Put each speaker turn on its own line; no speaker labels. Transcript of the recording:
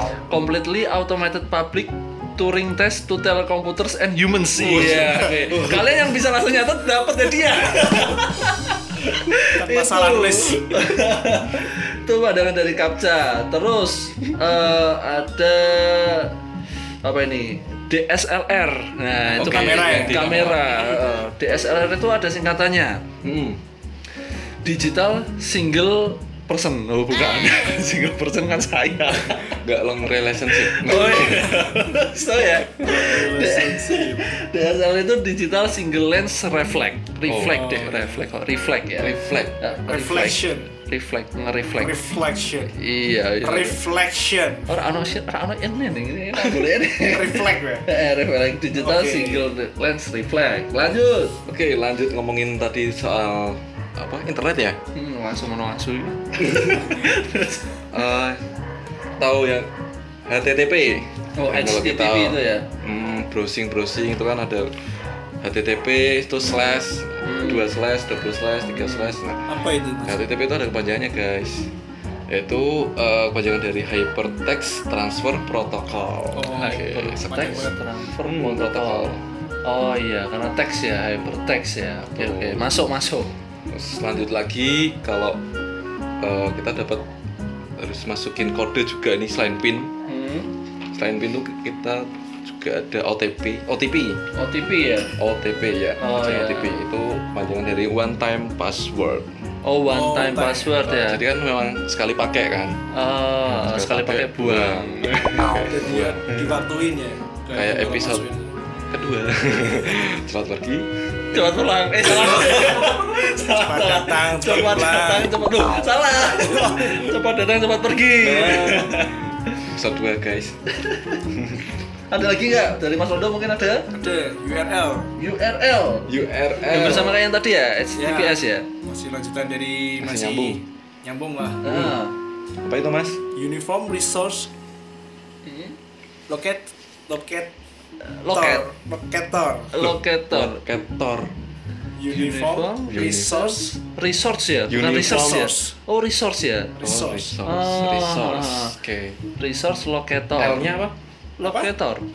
Completely automated public Turing test to tell computers and humans. Iya. oke. Kalian yang bisa langsung nyatet dapat ya dia.
tanpa salah tulis
itu pandangan dari Kapca terus eh, ada apa ini DSLR nah itu
Oke,
kan
kamera ya?
kamera eh, DSLR itu ada singkatannya
Hmm.
digital single person oh bukan single person kan saya
Enggak long relationship.
oh iya
Oh,
so ya DSLR itu digital single lens reflect reflect
Oh.
deh reflect oh, reflect ya
Reflect.
Eh, reflect
reflection
reflect nge-reflect
reflection
iya iya.
reflection
Orang ano shit, orang ano yang ini, ini nggak boleh ini.
reflect ya
Eh, reflect digital
Oke.
single lens reflect. Lanjut.
Oke, lanjut ngomongin tadi soal apa internet ya.
Hmm, langsung menuasu.
Eh, tahu ya, yang HTTP.
Oh,
Yang kalau
HTTP itu ya.
Hmm, browsing browsing itu kan ada HTTP itu slash
Hmm.
dua slash double slash tiga slash. Nah,
apa itu
HTTP itu ada kepanjangannya guys. Yaitu eh, kepanjangan dari Hypertext Transfer Protocol.
Oh,
Oke,
Text transfer
Hmm,
protocol. Oh iya, karena teks ya, hypertext ya. Oke
Betul.
oke, masuk masuk.
Terus lanjut lagi kalau eh, kita dapat harus masukin kode juga nih selain pin.
Hmm.
Selain pin tuh kita juga juga ada OTP OTP
OTP ya?
OTP ya
Oh,
Jadi
iya.
OTP itu panjangan dari one time password
Oh one
Oh,
time
time.
password ya.
jadi kan memang sekali pakai kan
Ah, sekali pakai buang.
Jadi ya diwaktuin ya.
Kayak episode. kedua selamat lagi
Cepat pulang. Eh salah. salah.
Cepat
salah.
datang, cepat
cepat
pulang.
datang, cepat Duh, salah. cepat datang, cepat pergi.
Nah.
episode dua guys
ada lagi nggak dari Mas Rondo mungkin ada
Ada URL.
URL. Yang
URL
bersama kayak yang tadi ya, HTTPS ya.
Masih lanjutan dari
Masih
masih,
nyambung.
nyambung lah.
Ah.
apa itu mas
Uniform Resource Loket Loket
Iya. Loket.
Tor. Loketor.
Locator.
kantor
Uniform
Uniform Resource
Resource ya, bukan
Uniform.
resource ya.
Resource.
Oh resource ya.
Oh,
Resource.
resource
Ah.
resource oke
Resource locator.
L-nya apa
Locator.